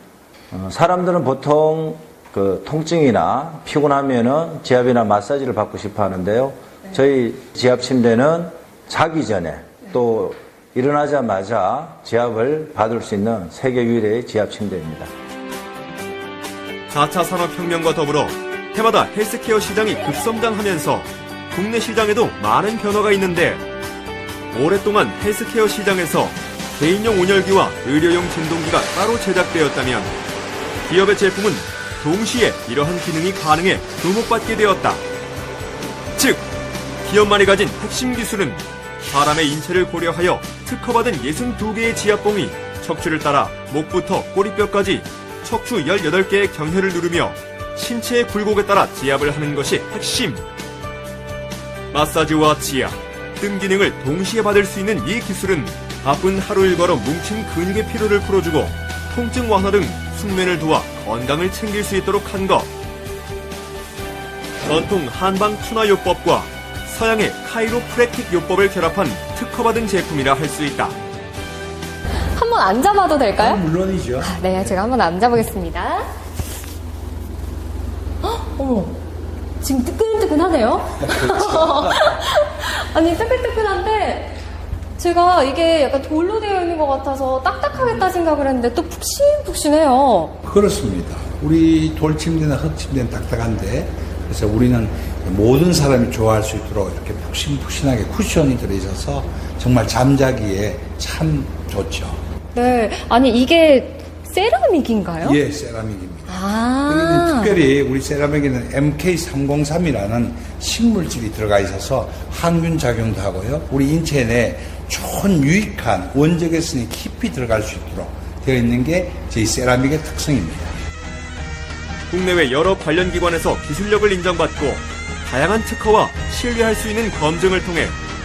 어, 사람들은 보통 그 통증이나 피곤하면은 지압이나 마사지를 받고 싶어 하는데요. 저희 지압 침대는 자기 전에 또 일어나자마자 지압을 받을 수 있는 세계 유일의 지압 침대입니다. 4차 산업혁명과 더불어 해마다 헬스케어 시장이 급성장하면서 국내 시장에도 많은 변화가 있는데 오랫동안 헬스케어 시장에서 개인용 온열기와 의료용 진동기가 따로 제작되었다면 기업의 제품은 동시에 이러한 기능이 가능해 주목받게 되었다. 즉, 기업만이 가진 핵심 기술은 사람의 인체를 고려하여 특허받은 62개의 지압봉이 척추를 따라 목부터 꼬리뼈까지 척추 18개의 경혈을 누르며 신체의 굴곡에 따라 지압을 하는 것이 핵심. 마사지와 지압, 등 기능을 동시에 받을 수 있는 이 기술은 바쁜 하루 일과로 뭉친 근육의 피로를 풀어주고 통증 완화 등 숙면을 도와 건강을 챙길 수 있도록 한 것. 전통 한방 투나 요법과 서양의 카이로프랙틱 요법을 결합한 특허받은 제품이라 할 수 있다. 한번 앉아봐도 될까요? 물론이죠. 네, 제가 한번 앉아보겠습니다. 헉, 어머, 지금 뜨끈뜨끈하네요. 아니, 뜨끈뜨끈한데, 제가 이게 약간 돌로 되어 있는 것 같아서 딱딱하겠다 생각을 했는데 또 푹신푹신해요. 그렇습니다. 우리 돌침대나 흙침대는 딱딱한데 그래서 우리는 모든 사람이 좋아할 수 있도록 이렇게 푹신푹신하게 쿠션이 들어있어서 정말 잠자기에 참 좋죠. 네, 아니, 이게 세라믹인가요? 예, 세라믹입니다. 아, 특별히 우리 세라믹에는 MK303이라는 식물질이 들어가 있어서 항균 작용도 하고요. 우리 인체 내 좋은 유익한 원적외선이 깊이 들어갈 수 있도록 되어 있는 게 저희 세라믹의 특성입니다. 국내외 여러 관련 기관에서 기술력을 인정받고 다양한 특허와 신뢰할 수 있는 검증을 통해